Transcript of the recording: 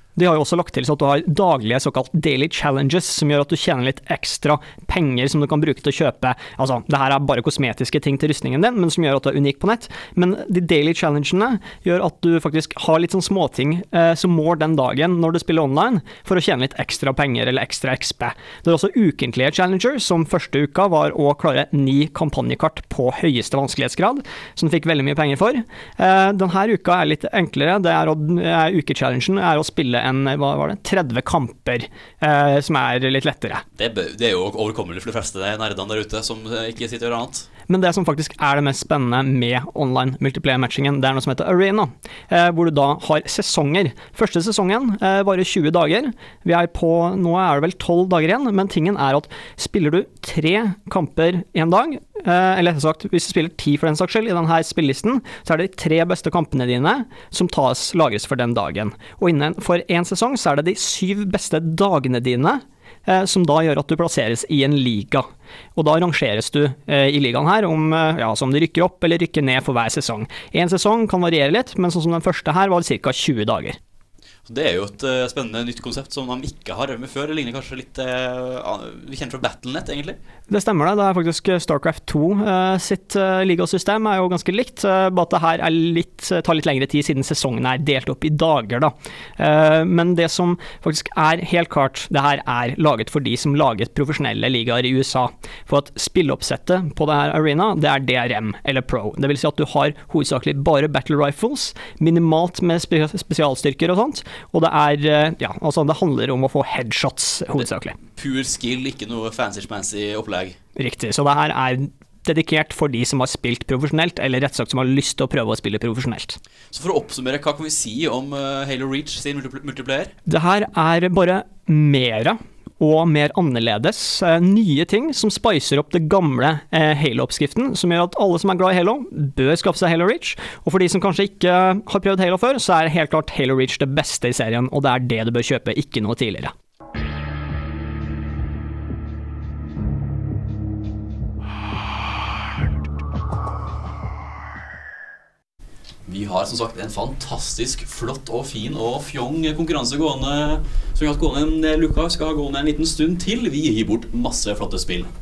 De har jo også lagt til så at du har daglige såkalt daily challenges, som gjør at du tjener litt ekstra penger som du kan bruke til å kjøpe Altså, det her er bare kosmetiske ting til rustningen din, men som gjør at du er unik på nett. Men de daily challengene gjør at du faktisk har litt sånn småting eh, som mål den dagen når du spiller online, for å tjene litt ekstra penger eller ekstra XP. Det er også ukentlige challenger, som første uka var å klare ni kampanjekart på høyeste vanskelighetsgrad, som du fikk veldig mye penger for. Eh, denne uka er litt enklere. Det er å, er Ukechallengen er å spille en hva var det, 30 kamper, eh, som er litt lettere. Det, det er jo overkommelig for de fleste nerdene der ute som eh, ikke sitter og gjør annet. Men det som faktisk er det mest spennende med online multiplayer-matchingen, det er noe som heter Arena, eh, hvor du da har sesonger. Første sesongen eh, varer 20 dager. Vi er på, nå er det vel 12 dager igjen, men tingen er at spiller du tre kamper én dag, eh, eller sagt, hvis du spiller ti for den saks skyld i denne spillelisten, så er det de tre beste kampene dine som tas, lagres for den dagen. Og innenfor én sesong så er det de syv beste dagene dine som da gjør at du plasseres i en liga. Og da rangeres du eh, i ligaen her om, eh, ja, altså om du rykker opp eller rykker ned for hver sesong. En sesong kan variere litt, men sånn som den første her var ca. 20 dager. Det er jo et uh, spennende nytt konsept som de ikke har drevet med før. Det ligner kanskje litt uh, Vi kjenner fra Battlenet, egentlig. Det stemmer det. Det er faktisk Starcraft 2 uh, sitt uh, ligasystem er jo ganske likt, eh, bare at det her er litt, tar litt lengre tid siden sesongen er delt opp i dager, da. Eh, men det som faktisk er helt klart, det her er laget for de som laget profesjonelle ligaer i USA. For at spilleoppsettet på det her arena, det er DRM, eller Pro. Det vil si at du har hovedsakelig bare battle rifles, minimalt med spe spesialstyrker og sånt, og det er, eh, ja, altså det handler om å få headshots hovedsakelig. Pur skill, ikke noe fancy-smancy opplegg. Riktig. Så det her er dedikert for de som har spilt profesjonelt, eller rett og slett som har lyst til å prøve å spille profesjonelt. Så for å oppsummere, hva kan vi si om eh, Halo Reach sin multipl multiplayer? Det her er bare mere og mer annerledes. eh, Nye ting som spicer opp det gamle eh, Halo-oppskriften, som gjør at alle som er glad i Halo, bør skaffe seg Halo Reach. Og for de som kanskje ikke har prøvd Halo før, så er helt klart Halo Reach det beste i serien, og det er det du bør kjøpe, ikke noe tidligere. Vi har som sagt en fantastisk flott og fin og fjong konkurranse gående. Som vi har hatt gående en luka, skal ha gående en liten stund til. Vi gir bort masse flotte spill.